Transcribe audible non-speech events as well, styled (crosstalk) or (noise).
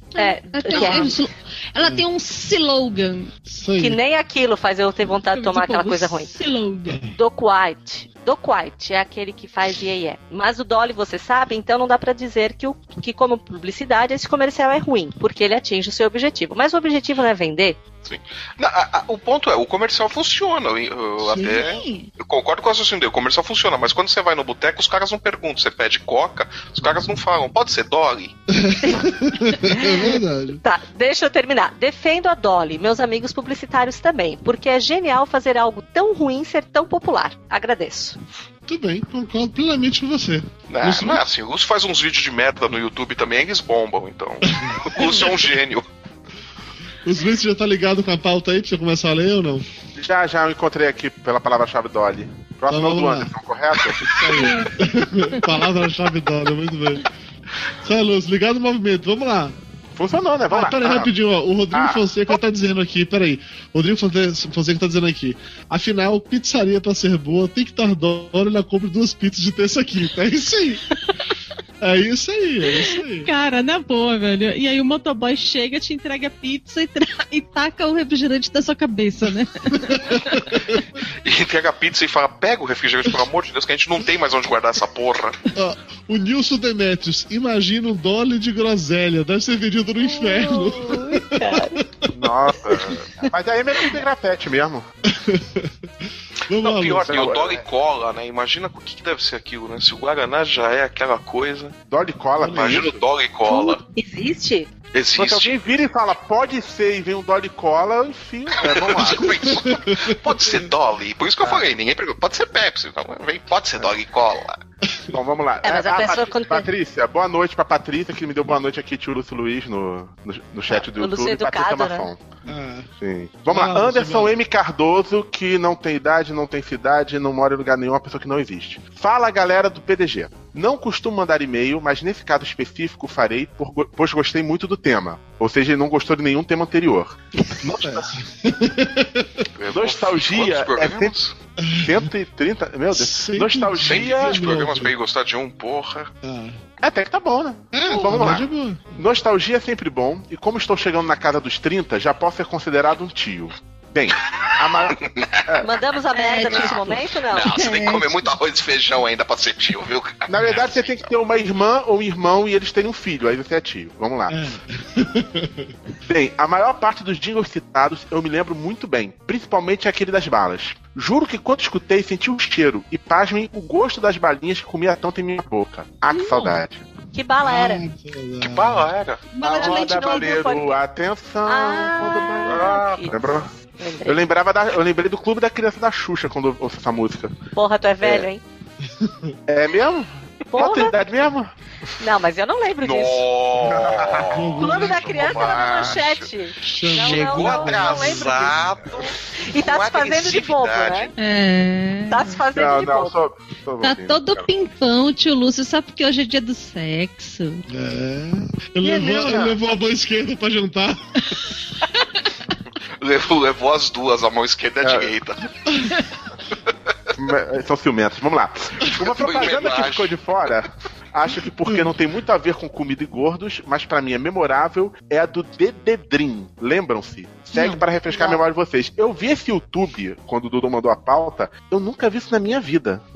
É, Ela tem, que, é- um- ela tem um slogan. Isso aí. que nem aquilo faz eu ter vontade de tomar Tipo, aquela um coisa ruim. Slogan. Doc White. Doc White é aquele que faz IEE. Mas o Dolly, você sabe, então não dá pra dizer que, o, que, como publicidade, esse comercial é ruim, porque ele atinge o seu objetivo. Mas o objetivo não é vender? Não, a- a- o ponto é, o comercial funciona. Eu, eu até Sim. eu concordo com o raciocínio dele, o comercial funciona, mas quando você vai no boteco, os caras não perguntam. Você pede coca, os caras não falam, pode ser Dolly? (laughs) É verdade. Tá, deixa eu terminar. Defendo a Dolly, meus amigos publicitários também, porque é genial fazer algo tão ruim ser tão popular. Agradeço. Tudo bem, concordo plenamente com você. Não, Lúcio- não, assim, o Lúcio faz uns vídeos de merda no YouTube também, eles bombam, então. O Lúcio é um gênio. Os Luiz já tá ligado com a pauta aí pra você começar a ler ou não? (laughs) Já, já eu encontrei aqui pela palavra-chave Dolly. Próximo é o Então, do vamos lá. Anderson, (laughs) correto? Palavra-chave dona, muito bem. Sai, Luz, ligado no movimento, vamos lá. Funcionou, né? Vamos Ah, lá. pera aí, tá. Ah, rapidinho, ó. O Rodrigo Ah. Fonseca tá dizendo aqui, peraí. Rodrigo Fonte- Fonseca tá dizendo aqui. Afinal, pizzaria pra ser boa tem que estar dólar na compra de duas pizzas de terça a quinta. É isso aí. É isso aí, é isso aí. Cara, na boa, velho. E aí o motoboy chega, te entrega pizza e, tra- (laughs) e taca o refrigerante da sua cabeça, (laughs) né? E entrega a pizza e fala: pega o refrigerante, pelo amor de Deus, que a gente não tem mais onde guardar essa porra. Ó, o Nilson Demetrios, imagina um dólar de groselha. Deve ser vendido no inferno. Oh. Ui, cara. Nossa. Mas aí é melhor que ter grafete mesmo. (laughs) Vamos lá, Não, pior, Luz. tem o Dolly Cola, né? Imagina o que, que deve ser aquilo, né? Se o Guaraná já é aquela coisa. Dolly cola, tá Imagina o isso? Dolly Cola. Existe? Mas se Existe. alguém vira e fala, pode ser, e vem um Dolly cola, eu enfio. É, vamos (laughs) lá. Pode ser Dolly. Por isso que eu falei, ninguém perguntou. Pode ser Pepsi. Não, vem, pode ser Dolly Cola. Então vamos lá. É, mas a Ah, pessoa Patrícia, quando- Patrícia, boa noite pra Patrícia, que me deu boa noite aqui, tio Lúcio Luiz, no, no, no chat do O Lúcio YouTube. educado, Patrícia né? Mafon. Ah, Sim. Vamos lá. Vamos lá, Anderson vamos. M. Cardoso, que não tem idade, não tem cidade, não mora em lugar nenhum, é uma pessoa que não existe. Fala, galera do PDG. Não costumo mandar e-mail, mas nesse caso específico farei, por go- pois gostei muito do tema. Ou seja, ele não gostou de nenhum tema anterior. acontece. Quantos Nostalgia programas? 130. Meu Deus. Sim. Nostalgia. 120 programas pra ele gostar de um, porra. Ah. É, Até que tá bom, né? É, Bom, vamos vamos lá. lá. De boa. Nostalgia é sempre bom, e como estou chegando na casa dos 30, já posso ser considerado um tio. Bem, a maior. Mandamos a merda não. nesse momento? É. Não. Não, você tem que comer muito arroz e feijão ainda pra ser tio, viu, cara? Na verdade, você tem que ter uma irmã ou um irmão e eles terem um filho, aí você é tio. Vamos lá. É. Bem, a maior parte dos jingles citados eu me lembro muito bem, principalmente aquele das balas. Juro que quando escutei senti o cheiro e, pasmem, o gosto das balinhas que comia tanto em minha boca. Ah, Hum, que saudade. Que bala era? Ah, sei lá. Que bala era? Bala de Roda, leite não, baleiro, viu? Pode- atenção. Ah, quando- que- lembrou? Eu Ah, Lembrei. lembrava da, eu lembrei do clube da criança da Xuxa quando eu ouço essa música. Porra, tu é velho, hein? É mesmo? Qual a tua Porra. idade mesmo? Não, mas eu não lembro disso. O Nossa! nome da criança era na Baixo. manchete. Chamou. Não, não, Chegou não, não lembro atrasado. E tá com se fazendo de bobo, né? agressividade. É. Tá se fazendo Não, de não, bobo. sou. sou Tá novinho, (laughs) todo cara. pimpão, tio Lúcio, só porque hoje é dia do sexo. É. E Ele é levou, mesmo, ele cara? levou a mão esquerda pra jantar. Levou, levou as duas, a mão esquerda e a É. direita. Mas eh, São ciumentos. Vamos lá. Uma Foi propaganda que homenagem. ficou de fora. Acho que porque não tem muito a ver com comida e gordos, mas pra mim é memorável, é a do Dededrim. Lembram-se? Segue para refrescar a Não. memória de vocês. Eu vi esse YouTube, quando o Dudu mandou a pauta, eu nunca vi isso na minha vida.